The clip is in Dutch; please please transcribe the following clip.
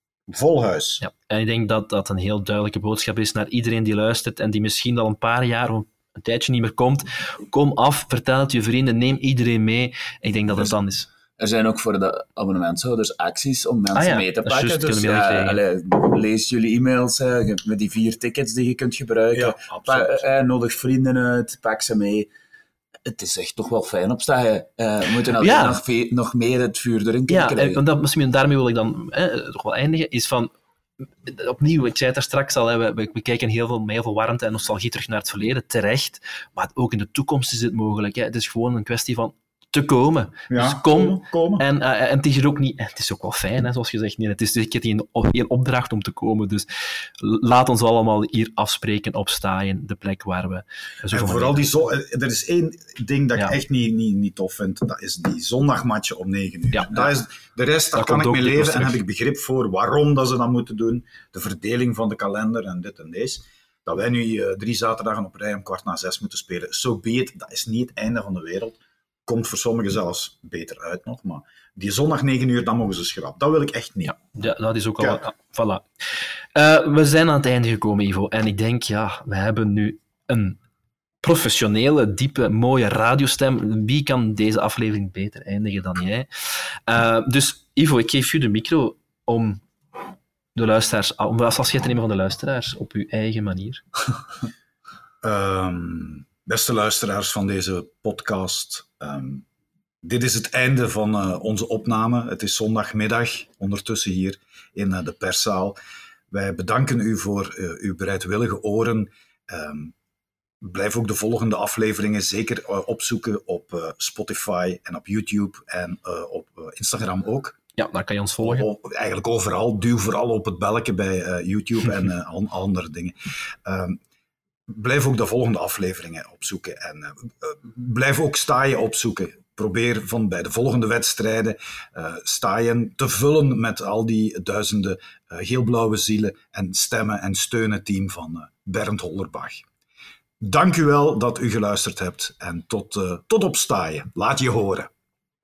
vol huis. Ja. En ik denk dat dat een heel duidelijke boodschap is naar iedereen die luistert en die misschien al een paar jaar of een tijdje niet meer komt. Kom af, vertel het je vrienden, neem iedereen mee. Ik denk dat het dan is. Er zijn ook voor de abonnementshouders acties om mensen Ah ja, mee te pakken. dus ja, lees jullie e-mails hè, met die vier tickets die je kunt gebruiken. absoluut. Pa- eh, nodig vrienden uit, pak ze mee. Het is echt toch wel fijn opstaan. hè. Eh, we moeten Ja. nog, nog meer het vuur erin kunnen Ja, en, krijgen. en dat, misschien daarmee wil ik dan eh, toch wel eindigen, is van, opnieuw, ik zei het daar straks al, hè, we, we, we kijken heel veel, met heel veel warmte en nostalgie terug naar het verleden, terecht, maar ook in de toekomst is het mogelijk. Hè. Het is gewoon een kwestie van te komen. dus kom, komen. En, eh, en het is hier ook niet, het is ook wel fijn, hè, zoals je zegt. Nee, het is zeker geen, geen opdracht om te komen. Dus laat ons allemaal hier afspreken op Staaien, de plek waar we. zo En vooral die zo, er is één ding dat Ja. ik echt niet, niet, niet tof vind. Dat is die zondagmatchen om 9 uur. Ja. Dat is, de rest, daar kan ik mee leven en heb ik begrip voor waarom dat ze dat moeten doen. De verdeling van de kalender en dit en deze. Dat wij nu eh, drie zaterdagen op rij om kwart na zes moeten spelen. Zo so be it. Dat is niet het einde van de wereld. Komt voor sommigen zelfs beter uit nog. Maar die zondag 9 uur, dan mogen ze schrappen. Dat wil ik echt niet. Ja, ja, dat is ook al. Ah, voilà. Eh, we zijn aan het einde gekomen, Ivo. En ik denk, ja, we hebben nu een professionele, diepe, mooie radiostem. Wie kan deze aflevering beter eindigen dan jij? Eh, dus, Ivo, ik geef je de micro om de luisteraars, om afscheid te nemen van de luisteraars op uw eigen manier? Um, beste luisteraars van deze podcast, um, dit is het einde van uh, onze opname. Het is zondagmiddag, ondertussen hier in uh, de perszaal. Wij bedanken u voor uh, uw bereidwillige oren. Um, blijf ook de volgende afleveringen zeker opzoeken op Spotify en op YouTube en op Instagram ook. Ja, daar kan je ons volgen. O, eigenlijk overal. Duw vooral op het belletje bij YouTube en andere dingen. Um, blijf ook de volgende afleveringen opzoeken. En uh, blijf ook staaien opzoeken. Probeer van bij de volgende wedstrijden uh, staaien te vullen met al die duizenden geelblauwe zielen en stemmen en steunen team van Bernd Hollerbach. Dank u wel dat u geluisterd hebt en tot, tot op staaien. Laat je horen.